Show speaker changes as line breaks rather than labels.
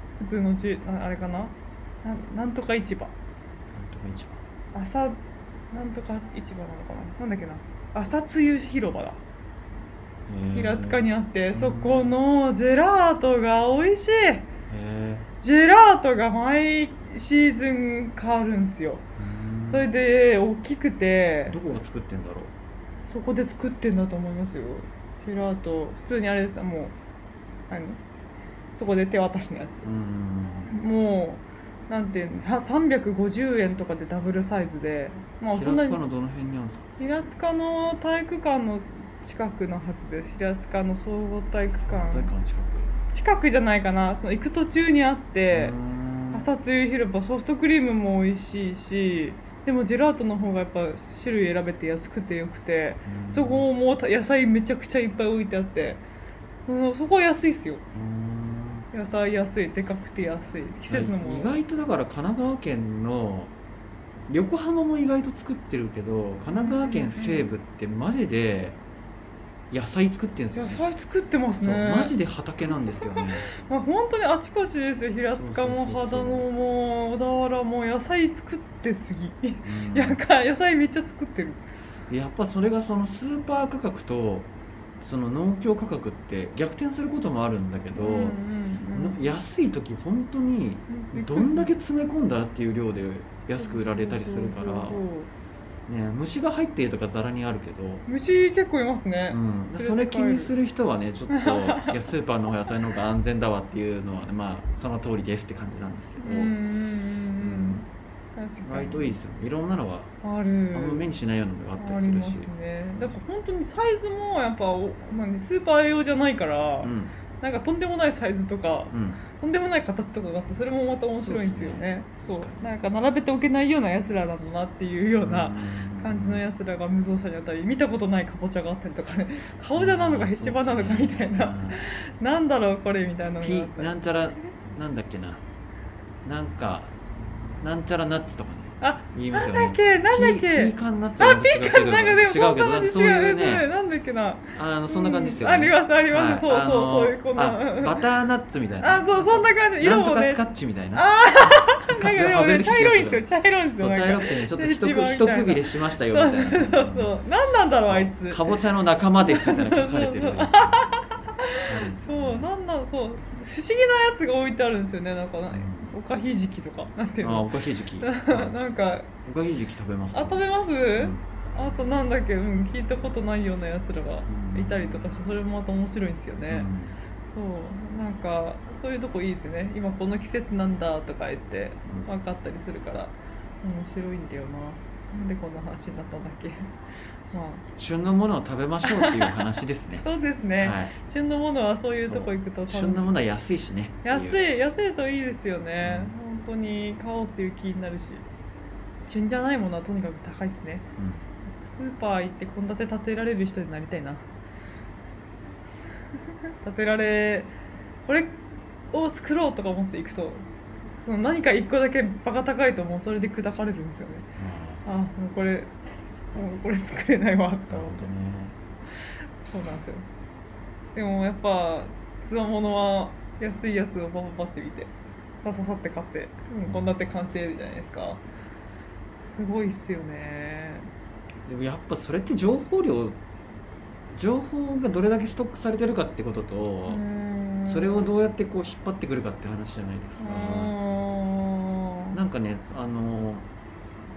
普通のじああれかななんなんとか市場
なんとか一番
朝なんとか市場なのかななんだっけな朝露広場だ
えー
平塚にあって
うん
そこのジェラートが美味しい
え
ジェラートが毎シーズン変わるんですよ
ーうん
それで大きくて
どこが作ってんだろう
そこで作ってんだと思いますよジェラート普通にあれですもう何そこで手渡しのやつ
うん
もうなんていうのは350円とかでダブルサイズでまあそ
平
んな
塚
に
のどの辺にあるんですか
平塚の体育館の近くのはずです平塚の総合体育館
体育館近く
近くじゃないかなその行く途中にあって
うん
朝露広場ソフトクリームも美味しいしでもジェラートの方がやっぱ種類選べて安くてよくて
うん
そこもう野菜めちゃくちゃいっぱい置いてあってそのそこは安いっすよ
うん
野菜安いでかくて安い季節のもの
意外とだから神奈川県の横浜も意外と作ってるけど神奈川県西部ってマジで野菜作ってるんですよ、
野
ね
菜作ってます
そう
ね
マジで畑なんですよ ね
まあ、本当にあちこちですよ平塚も
そうそ
秦
うそうそ
野
う
も小田原も野菜作ってすぎ
うん
やか野菜めっちゃ作ってる
やっぱそれがそのスーパー価格とその農協価格って逆転することもあるんだけど、
ん
の安い時本当にどんだけ詰め込んだっていう量で安く売られたりするから、
そうそうそう
ね、虫が入ってるとかざらにあるけど、
虫結構いますね
う、ん、それ気にする人はねちょっといやスーパーの野菜の方が安全だわっていうのは、ね、まあその通りですって感じなんですけど、
うんうんうんうん確
意
か
外
に
といいですよいろんなのが
あ
あ
る
んま目にしないようなのがあった
あり
りする
ま
し
すねだから本当にサイズもやっぱお、まあね、スーパー用じゃないから、
うん
なんかとんでもないサイズとか
うん
とんでもない形とかがあってそれもまた面白いんですよねそ
そ
うう
っすね確かに
なんか並べておけないようなやつらなんだなっていうような
うん
感じのやつらが無造作にあったり見たことないかぼちゃがあったりとかね顔じゃなのかヘチマなのかみたいな、なんだろうこれみたいなのがあ
う
っ
ん
たり
ピなんちゃらなんだっけななんかなんちゃらナッツとかね
あ
言いますよ
な
ね
んだっけなんだっ
ピ
け
ーカンナッツ
あピーカンなんかで
違
も
うけど違うけど
本当
な
に
んかそうい
違
う
う
ね
なんだっけな
あのそんな感じですよ
うあり
ね。
ますあります、そう
はい
そうそういうこん
あのあ
な
バターナッツみたいな。
あそうそんな感じ
な
色
んと
も
か
ね
スカッチみたいな。
あ
なん
なんかでもね茶色いんですよ茶色いんです
そ
よ
う
なん
茶
か
色くてねちょっと一
一番みたいな
区区切れしましたよみたいな。
そうそう何なんだろうあいつ
かぼちゃの仲間ですみたいな書かれてるやつ。あるんです
そ
よ
うなんなんそう不思議なやつが置いてあるんですよねなんかなおかひじきとかなんていう
あ
の
おか ひじき。うん
なんか
おかひじき食べますね。
あ食べ
ま
ます、
うん
あとなんだっけ、うん、聞いたことないようなやつらがいたりとかしてそれもまた面白いんですよね、そうなんかそういうとこいいですね今この季節なんだとか言って
うん
分かったりするから面白いんだよななんでこんな話になったんだっけ まあ。
旬のものを食べましょうっていう話ですね
そうです
は
ね、
い。
旬のものはそういうとこ行くと楽しい
旬のものは安いしね。
安
ってう。
い安いといいですよね本当に買おうっていう気になるし旬じゃないものはとにかく高いですね
うん
スーパー行って献立立てられる人になりたいな 立てられこれを作ろうとか思っていくとその何か一個だけバカ高いともうそれで砕かれるんですよねあもうこれもうこれ作れないわって
なる
思っ
ほ
て
どね。
そうなんですよでもやっぱつわものは安いやつをバババって見てさささって買ってもう献立完成じゃないですかすごいっすよね
でもやっぱそれって情報量情報がどれだけストックされてるかってこと
う
と、
ーん
それをどうやってこう引っ張ってくるかって話じゃないです
う
か、
ーん
なんかねあの